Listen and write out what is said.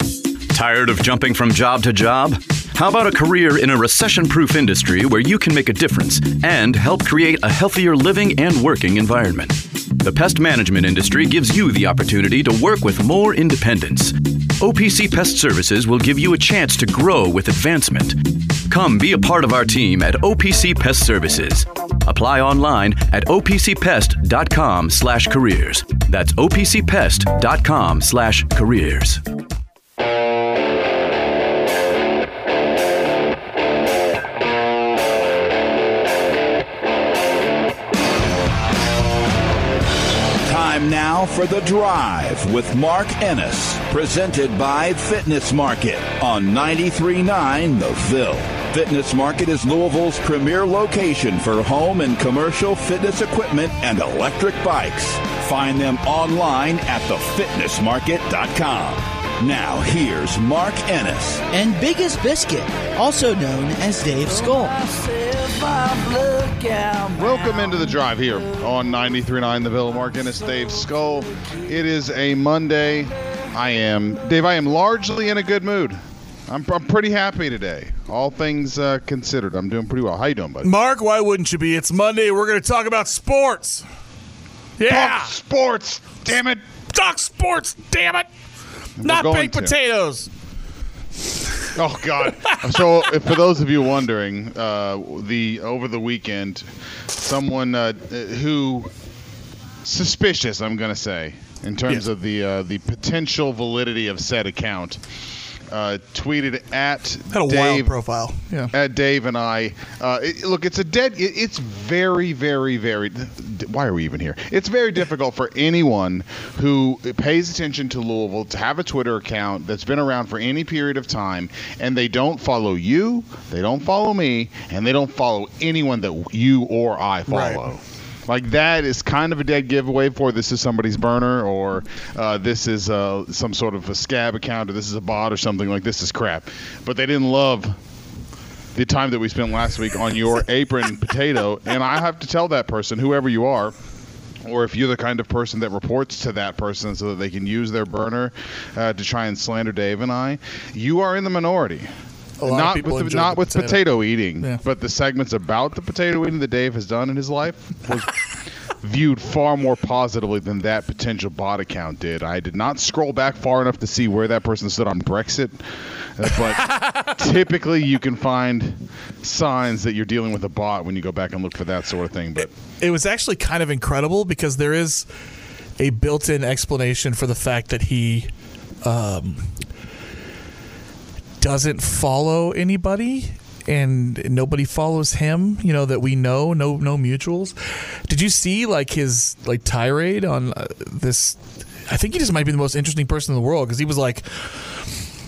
Tired of jumping from job to job? How about a career in a recession proof industry where you can make a difference and help create a healthier living and working environment? The pest management industry gives you the opportunity to work with more independence. OPC Pest Services will give you a chance to grow with advancement. Come be a part of our team at OPC Pest Services. Apply online at opcpest.com/careers. That's opcpest.com/careers. Time now for The Drive with Mark Ennis, presented by Fitness Market on 93.9 The Ville. Fitness Market is Louisville's premier location for home and commercial fitness equipment and electric bikes. Find them online at thefitnessmarket.com. Now, here's Mark Ennis. and Biggest Biscuit, also known as Dave Skull. Welcome into the drive here on 93.9 The Villa Mark Ennis, Dave Skull. It is a Monday. I am, Dave, I am largely in a good mood. I'm, I'm pretty happy today. All things uh, considered, I'm doing pretty well. How you doing, buddy? Mark, why wouldn't you be? It's Monday. We're going to talk about sports. Yeah. Talk sports, damn it. Talk sports, damn it. Not baked to. potatoes. Oh God! so, for those of you wondering, uh, the over the weekend, someone uh, who suspicious, I'm going to say, in terms Yes. of the uh, the potential validity of said account, uh, tweeted at Had a wild Dave profile. Yeah. at Dave and I. Uh, it, look, it's a dead. It, it's very, very, very. Why are we even here? It's very difficult for anyone who pays attention to Louisville to have a Twitter account that's been around for any period of time, and they don't follow you, they don't follow me, and they don't follow anyone that you or I follow. Right. Like that is kind of a dead giveaway for this is somebody's burner or uh, this is uh, some sort of a scab account or this is a bot or something like this is crap. But they didn't love the time that we spent last week on your apron potato, and I have to tell that person, whoever you are, or if you're the kind of person that reports to that person so that they can use their burner uh, to try and slander Dave and I, you are in the minority. A lot of not with, the, not with potato. potato, eating, Yeah. but the segments about the potato eating that Dave has done in his life was viewed far more positively than that potential bot account did. I did not scroll back far enough to see where that person stood on Brexit, uh, but typically you can find signs that you're dealing with a bot when you go back and look for that sort of thing. But It was actually kind of incredible because there is a built in explanation for the fact that he um, doesn't follow anybody and nobody follows him you know that we know no no mutuals did you see like his like tirade on uh, this i think he just might be the most interesting person in the world because he was like